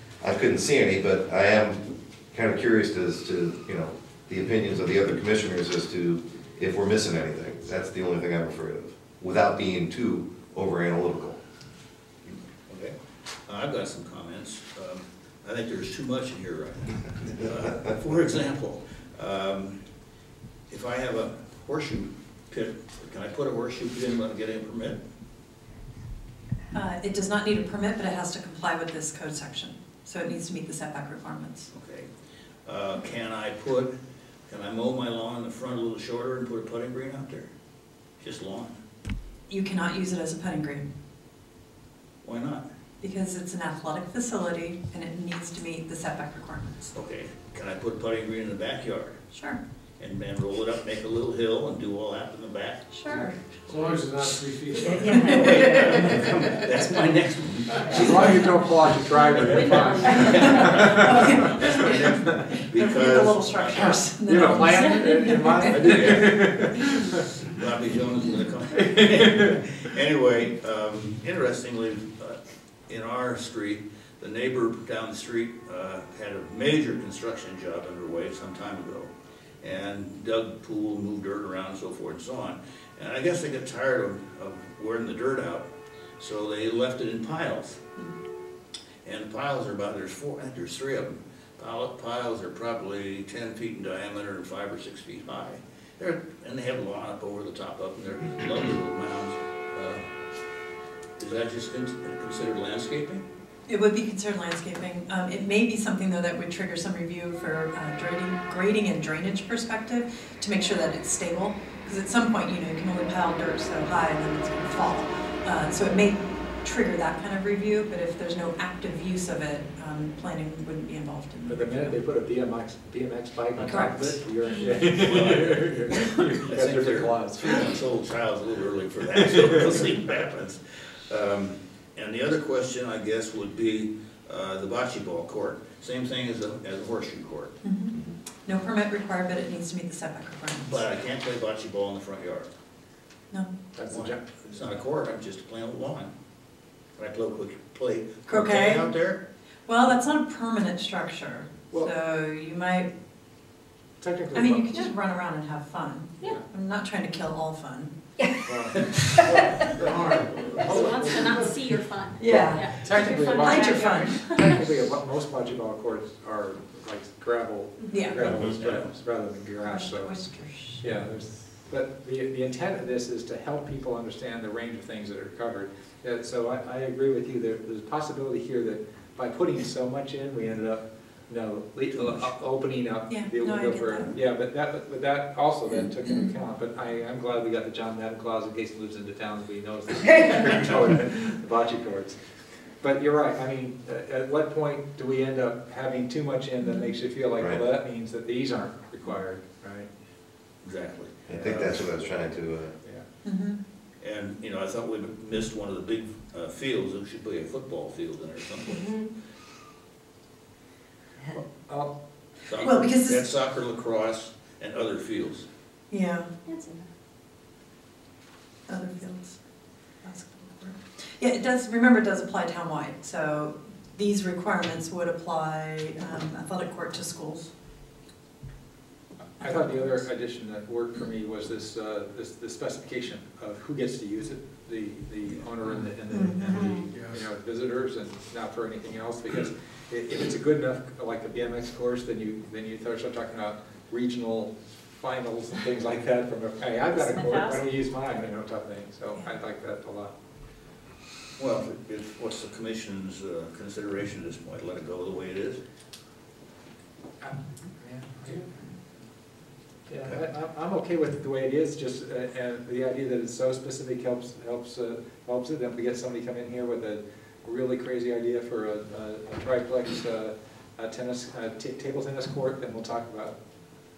I couldn't see any, but I am kind of curious as to, you know, the opinions of the other commissioners as to if we're missing anything. That's the only thing I'm afraid of, without being too over analytical. Okay, Uh, I've got some comments. Um, I think there's too much in here right now. Uh, For example, um, if I have a horseshoe pit, can I put a horseshoe pit in when I get a permit? Uh, It does not need a permit, but it has to comply with this code section, so it needs to meet the setback requirements. Okay. Uh, Can I put, can I mow my lawn in the front a little shorter and put a putting green out there? Just lawn. You cannot use it as a putting green, Why not? because it's an athletic facility and it needs to meet the setback requirements. Okay, can I put putting green in the backyard Sure, and then roll it up, make a little hill and do all that in the back? sure. As long as it's not three feet. That's my next one. As long as you don't pull out your driveway, you're fine. They're the little Because structures. You have a plan in- in mind? Bobby Jones is gonna come. Anyway, um, interestingly, uh, in our street, the neighbor down the street, uh, had a major construction job underway some time ago. And dug pool, moved dirt around and so forth and so on. And I guess they got tired of, of wearing the dirt out, so they left it in piles. And the piles are about, there's four, I think there's three of them. Pile- Piles are probably ten feet in diameter and five or six feet high. They're, and they have a lawn up over the top of them, they're lovely little mounds. Uh, Is that just con- considered landscaping? It would be considered landscaping. Um, It may be something, though, that would trigger some review for uh, grading, grading and drainage perspective to make sure that it's stable. Because at some point, you know, you can only pile dirt so high and then it's going to fall. Uh, So it may trigger that kind of review, but if there's no active use of it, um, planning wouldn't be involved in But it. the minute they put a BMX, BMX bike on top of it, you're in. I You've got think different they're- laws. Three months old child's a little early for that, so we'll see what happens. Um, And the other question, I guess, would be uh, the bocce ball court, same thing as a, as a horseshoe court. Mhm. No permit required, but it needs to meet the setback requirements. But I can't play bocce ball in the front yard. No, That's the Why? jump. It's not a court, I'm just playing with lawn. Can I play, quick- play Croquet? croquet out there? well, that's not a permanent structure, Well- so you might, Technically. I mean, you well, could just run around and have fun. Yeah. I'm not trying to kill all fun. Who wants to not see your fun? Yeah. Technically, Your fun mine- Mind in your the backyard. fun. Technically, a lot- most bocce ball courts are like gravel, Yeah. gravel steps rather than garage, so. Oysters. Yeah, there's, but the, the intent of this is to help people understand the range of things that are covered. Yeah, so I, I agree with you, there, there's a possibility here that by putting so much in, we ended up, you know, le- uh, opening up Yeah, the no, I window get for. that. Yeah, but that, but that also then took into account, but I, I'm glad we got the John Madden clause in case he moves into town, so he knows the the bocce courts. But you're right, I mean, at, at what point do we end up having too much in that makes you feel like, Right. well, that means that these aren't required, right? Exactly. I think that's what I was trying to, uh, Yeah. Mm-hmm. And, you know, I thought we missed one of the big uh, fields, there should be a football field in there somewhere. Oh, Soccer- Well, because this- And soccer, lacrosse, and other fields. Yeah, That's enough. other fields. basketball court. Yeah, it does, remember, it does apply townwide, so these requirements would apply um, athletic court to schools. I thought the other addition that worked for me was this, uh, this, the specification of who gets to use it, the, the owner and the, and the, and the, you know, visitors and not for anything else, because i- if, it's a good enough, like the BMX course, then you, then you start talking about regional finals and things like that from, a- hey, I've got a court, why don't we use mine, you know, type thing, so I like that a lot. Well, if, what's the commission's uh, consideration at this point, let it go the way it is? Yeah, I- I, I'm okay with the way it is, just, uh, and the idea that it's so specific helps, helps, uh, helps it, if we get somebody come in here with a really crazy idea for a, a a triplex, uh, a tennis, a ta- table tennis court, then we'll talk about